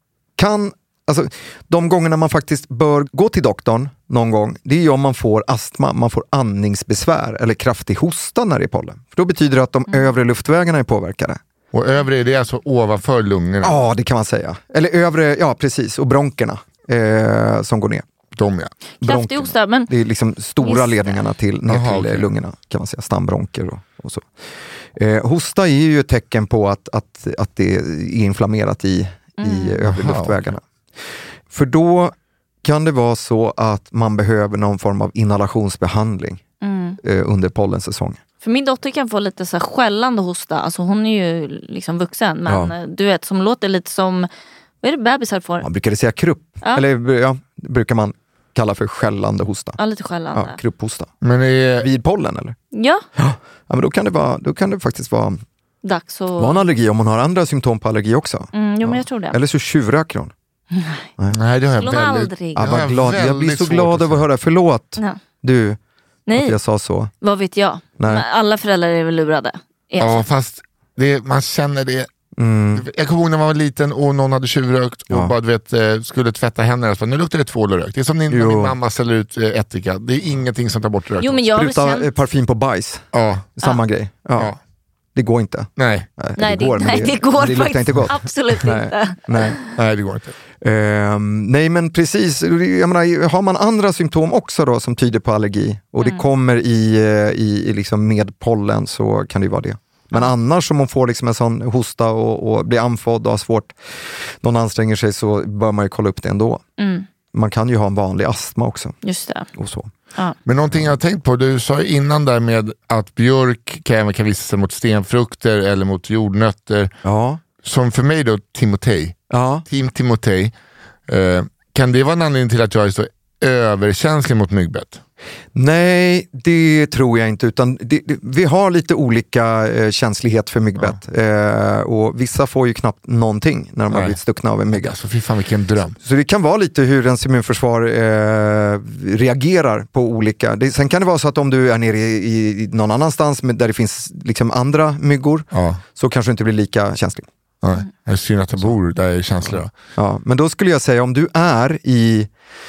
kan, alltså de gångerna man faktiskt bör gå till doktorn någon gång, det är ju om man får astma, man får andningsbesvär eller kraftig hosta när det är pollen. För då betyder det att de övre luftvägarna är påverkade. Och övre är det alltså ovanför lungorna. Ja, det kan man säga. Eller övre, ja precis, och bronkerna eh, som går ner. De ja. Kraftig hosta, men Det är liksom Just stora det. ledningarna till, ner Aha, till okej. eh, lungorna, kan man säga. Stambronker och, och så. Eh, hosta är ju ett tecken på att, att, att det är inflammerat i, Mm. i övre Aha, luftvägarna. För då kan det vara så att man behöver någon form av inhalationsbehandling Mm. eh, under pollensäsongen. För min dotter kan få lite så här skällande hosta, alltså hon är ju liksom vuxen men Ja. eh, du vet som låter lite som, vad är det bebisar får? Man brukade säga krupp, Ja. eller ja, det brukar man kalla för skällande hosta. Ja lite Ja, skällande. Ja, krupphosta. Men är, Vid pollen eller? Ja, men då, kan det vara, då kan det faktiskt vara, dags att... vara en allergi om man har andra symptom på allergi också. Mm, jo men jag tror det. Eller så tjuvröker hon. nej det har Slå mig jag väldigt... aldrig. Ja, Ja, vad jag glad. Jag blir väldigt så svårt att glad över att höra. Förlåt Ja. du att Nej, jag sa så. vad vet jag. Nej. Men Alla föräldrar är väl lurade. Ja. Ja fast det, man känner det. Jag kommer ihåg när man var liten och någon hade tjuvrökt och Mm. Ja. bara, du vet, eh, skulle tvätta händerna. och Så bara, nu luktar det tvål och rök. Det är som när när Jo. min mamma ställer ut eh, ättika. Det är ingenting som tar bort röken. Jo men jag har väl Spruta eh, känt... parfym på bajs, Ja, samma grej. Ja. Ja. Det går inte. nej, Nej det, går, men nej, det- det går men det luktar faktiskt inte gott. absolut Nej. inte. Nej. nej det går inte. Ehm, nej men precis, jag menar, har man andra symptom också då som tyder på allergi och Mm. det kommer i, eh, i, i liksom med pollen så kan det ju vara det. Men annars om man får liksom en sån hosta och, och blir andfådd och har svårt, någon anstränger sig så bör man ju kolla upp det ändå. Mm, Man kan ju ha en vanlig astma också. just det. Och så. Men någonting jag har tänkt på, du sa ju innan där med att björk kan även kan visa sig mot stenfrukter eller mot jordnötter. Ja. Som för mig då, Timotej, Ja. Team Timotej, eh, kan det vara en anledning till att jag är så överkänslig mot myggbett? Nej, det tror jag inte. Utan det, det, vi har lite olika eh, känslighet för myggbett. Eh, och vissa får ju knappt någonting när de har Nej. blivit stuckna av en mygga. Alltså fy fan vilken dröm. Så det kan vara lite hur ens immunförsvar eh, reagerar på olika. Det, sen kan det vara så att om du är nere i, i, i någon annanstans med, där det finns liksom andra myggor Ja. så kanske du inte blir lika känslig. Nej. Det är synd att jag bor där jag är känslig. då. Ja, men då skulle jag säga om du är i...